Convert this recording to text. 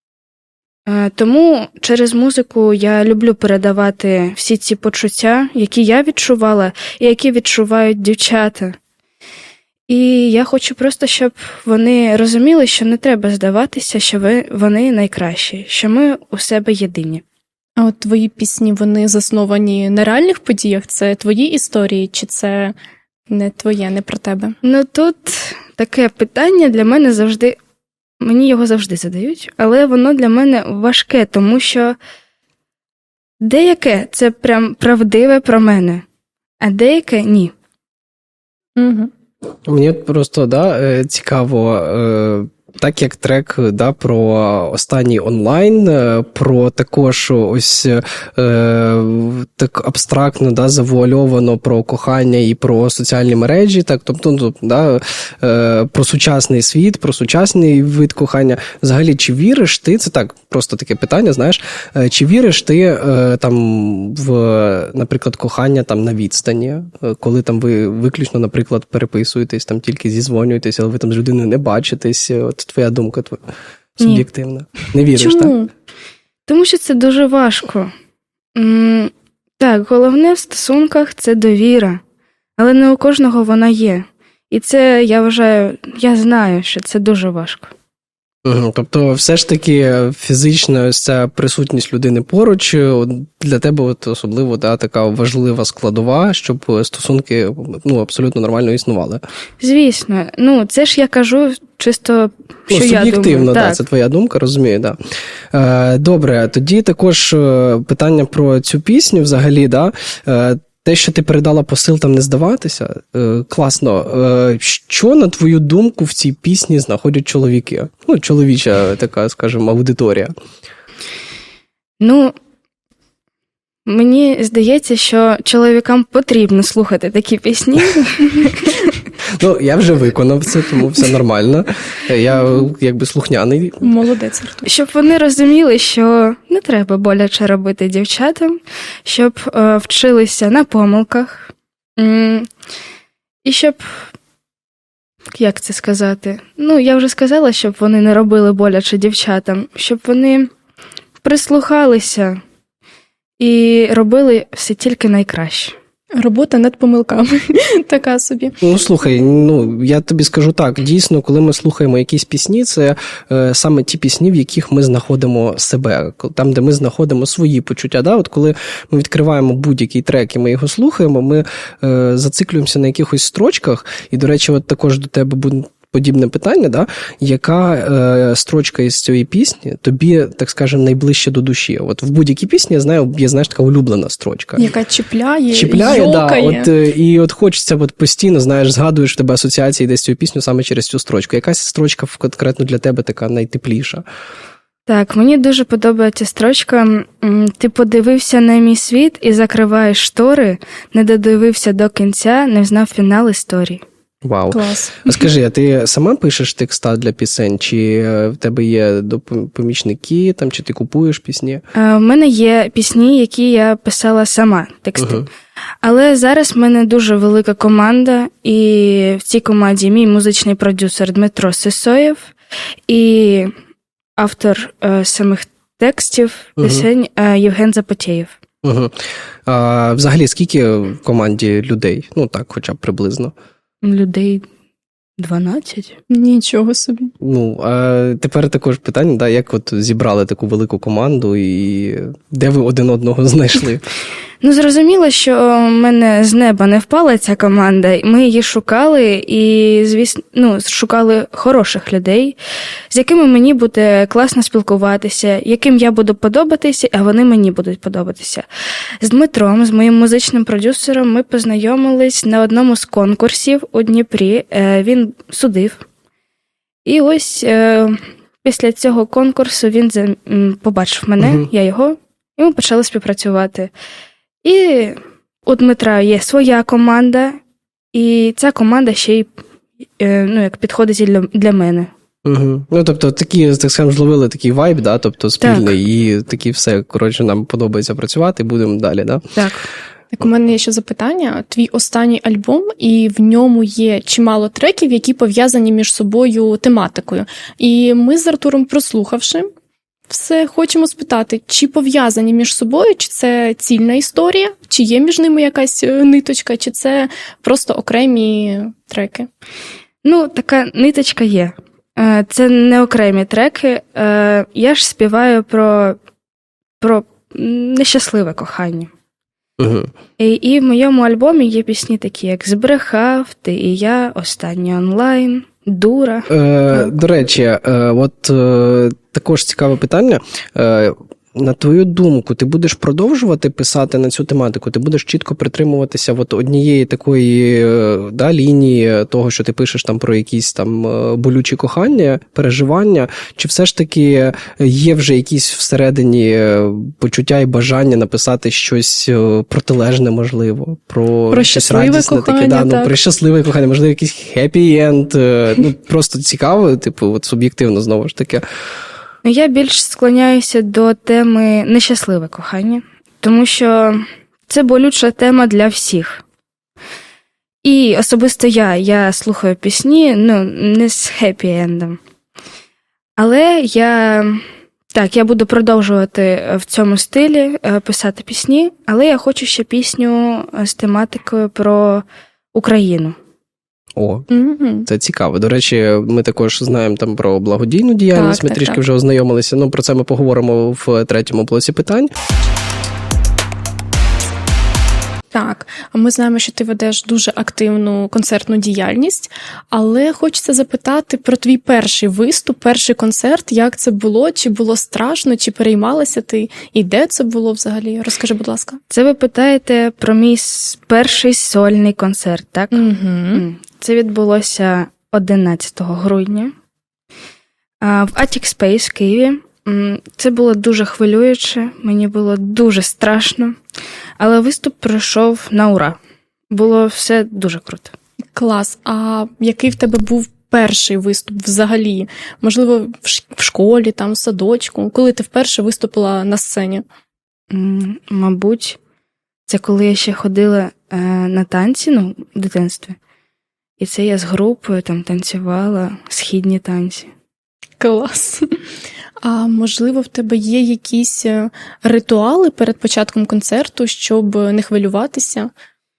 Е, Тому через музику я люблю передавати всі ці почуття, які я відчувала, і які відчувають дівчата. І я хочу просто, щоб вони розуміли, що не треба здаватися, що ви, вони найкращі, що ми у себе єдині. А от твої пісні вони засновані на реальних подіях? Це твої історії, чи це не твоє, не про тебе? Ну тут таке питання для мене завжди. Мені його завжди задають, але воно для мене важке, тому що деяке це прям правдиве про мене, а деяке ні. Угу. Мені просто да, е, цікаво, е, так як трек да, про останній онлайн, е, про також ось е, так абстрактно, да, завуальовано про кохання і про соціальні мережі, так, тобто ну, да, е, про сучасний світ, про сучасний вид кохання. Взагалі, чи віриш ти? Це так, просто таке питання, знаєш, е, чи віриш ти е, там в, наприклад, кохання там на відстані, е, коли там ви виключно, наприклад, переписуєтесь, там тільки зізвонюєтесь, але ви там з людиною не бачитесь. От твоя думка твоя Ні. суб'єктивна. Не віриш, так? Тому що це дуже важко. М, Так, головне в стосунках це довіра, але не у кожного вона є. І це я вважаю, я знаю, що це дуже важко. Тобто, все ж таки фізична ось ця присутність людини поруч е, для тебе от особливо да, така важлива складова, щоб стосунки ну, абсолютно нормально існували. Звісно, ну це ж я кажу чисто, що ну, я суб'єктивно, думаю. да, це твоя думка, розумію, да. Е, добре, тоді також е, питання про цю пісню взагалі, да. Е, те, що ти передала посил там не здаватися, е, класно. Е, що, на твою думку, в цій пісні знаходять чоловіки? Ну, чоловіча така, скажімо, аудиторія. Ну, мені здається, що чоловікам потрібно слухати такі пісні. Ну, я вже виконав це, тому все нормально. Я якби слухняний. Молодець, Артур. Щоб вони розуміли, що не треба боляче робити дівчатам, щоб е, вчилися на помилках. І щоб. Як це сказати? Ну, я вже сказала, щоб вони не робили боляче дівчатам, щоб вони прислухалися і робили все тільки найкраще. Робота над помилками. така собі. Ну слухай, ну я тобі скажу так: дійсно, коли ми слухаємо якісь пісні, це е, саме ті пісні, в яких ми знаходимо себе, там, де ми знаходимо свої почуття. Да? От коли ми відкриваємо будь-який трек і ми його слухаємо, ми е, зациклюємося на якихось строчках. І, до речі, от також до тебе буде. Подібне питання, да? яка е, строчка із цієї пісні тобі, так скажемо, найближче до душі? От в будь-якій пісні я знаю, є знаєш така улюблена строчка. Яка чіпляє, Чіпляє, да, от, е, і от хочеться от постійно, знаєш, згадуєш в тебе асоціації десь цю пісню саме через цю строчку. Якась строчка конкретно для тебе така найтепліша. Так, мені дуже подобається строчка. Ти подивився на мій світ і закриваєш штори, не додивився до кінця, не знав фінал історії. Вау. Клас. А скажи, а ти сама пишеш текста для пісень, чи е, в тебе є помічники, там, чи ти купуєш пісні? Е, В мене є пісні, які я писала сама, тексти. Мгм. Але зараз в мене дуже велика команда, і в цій команді мій музичний продюсер Дмитро Сисоєв і автор е, самих текстів пісень е, Євген Запотєєв. Угу. А, взагалі, скільки в команді людей? Ну так, хоча б приблизно. Людей 12. Нічого собі. Ну, а тепер також питання, да, як от зібрали таку велику команду і де ви один одного знайшли? Ну, зрозуміло, що в мене з неба не впала ця команда. Ми її шукали і, звісно, ну, шукали хороших людей, з якими мені буде класно спілкуватися, яким я буду подобатися, а вони мені будуть подобатися. З Дмитром, з моїм музичним продюсером, ми познайомились на одному з конкурсів у Дніпрі. Е, Він судив. І ось е, після цього конкурсу він побачив мене, я його, і ми почали співпрацювати. І у Дмитра є своя команда, і ця команда ще й е, ну, як підходить для, для мене. Угу. Ну, тобто, такі, так скажемо, зловили такий вайб, да, тобто спільний, і такі все, коротше, нам подобається працювати, будемо далі, да? Так. Так, у мене є ще запитання. Твій останній альбом, і в ньому є чимало треків, які пов'язані між собою тематикою. І ми з Артуром, прослухавши, все хочемо спитати, чи пов'язані між собою, чи це цільна історія, чи є між ними якась е, ниточка, чи це просто окремі треки. Ну, така ниточка є. Е, Це не окремі треки. Е, Я ж співаю про, про нещасливе кохання. Угу. І, і в моєму альбомі є пісні такі, як Збрехав, Ти і я, Останній онлайн, Дура. Е, до речі, е, от е, також цікаве питання. Е, на твою думку, ти будеш продовжувати писати на цю тематику? Ти будеш чітко притримуватися от однієї такої е, да, лінії того, що ти пишеш там про якісь там е, болючі кохання, переживання, чи все ж таки є вже якісь всередині е, почуття і бажання написати щось протилежне, можливо, про, Про щось радісне таке, кохання, да, ну, так. про щасливе кохання, можливо, якийсь хеппі-енд. е, Ну просто цікаво, типу, от суб'єктивно знову ж таки. Ну, Я більш склоняюся до теми нещасливе кохання, тому що це болюча тема для всіх. І особисто я, я слухаю пісні, ну, не з хеппі-ендом. Але я так, я буду продовжувати в цьому стилі е, писати пісні, але я хочу ще пісню е, з тематикою про Україну. О, Угу. це цікаво. До речі, ми також знаємо там про благодійну діяльність. Так, ми так, трішки так. вже ознайомилися. Ну про це ми поговоримо в третьому блоці питань. Так, а ми знаємо, що ти ведеш дуже активну концертну діяльність, але хочеться запитати про твій перший виступ, перший концерт, як це було, чи було страшно, чи переймалася ти, і де це було взагалі? Розкажи, будь ласка. Це ви питаєте про мій перший сольний концерт, так? Угу. Це відбулося 11 грудня в Attic Space в Києві. Це було дуже хвилююче, мені було дуже страшно, але виступ пройшов на ура. Було все дуже круто. Клас. А який в тебе був перший виступ взагалі? Можливо, в школі, там, в садочку, коли ти вперше виступила на сцені? Мабуть, це коли я ще ходила е, на танці, ну, в дитинстві. І це я з групою там танцювала східні танці. Клас. А можливо, в тебе є якісь е, ритуали перед початком концерту, щоб не хвилюватися?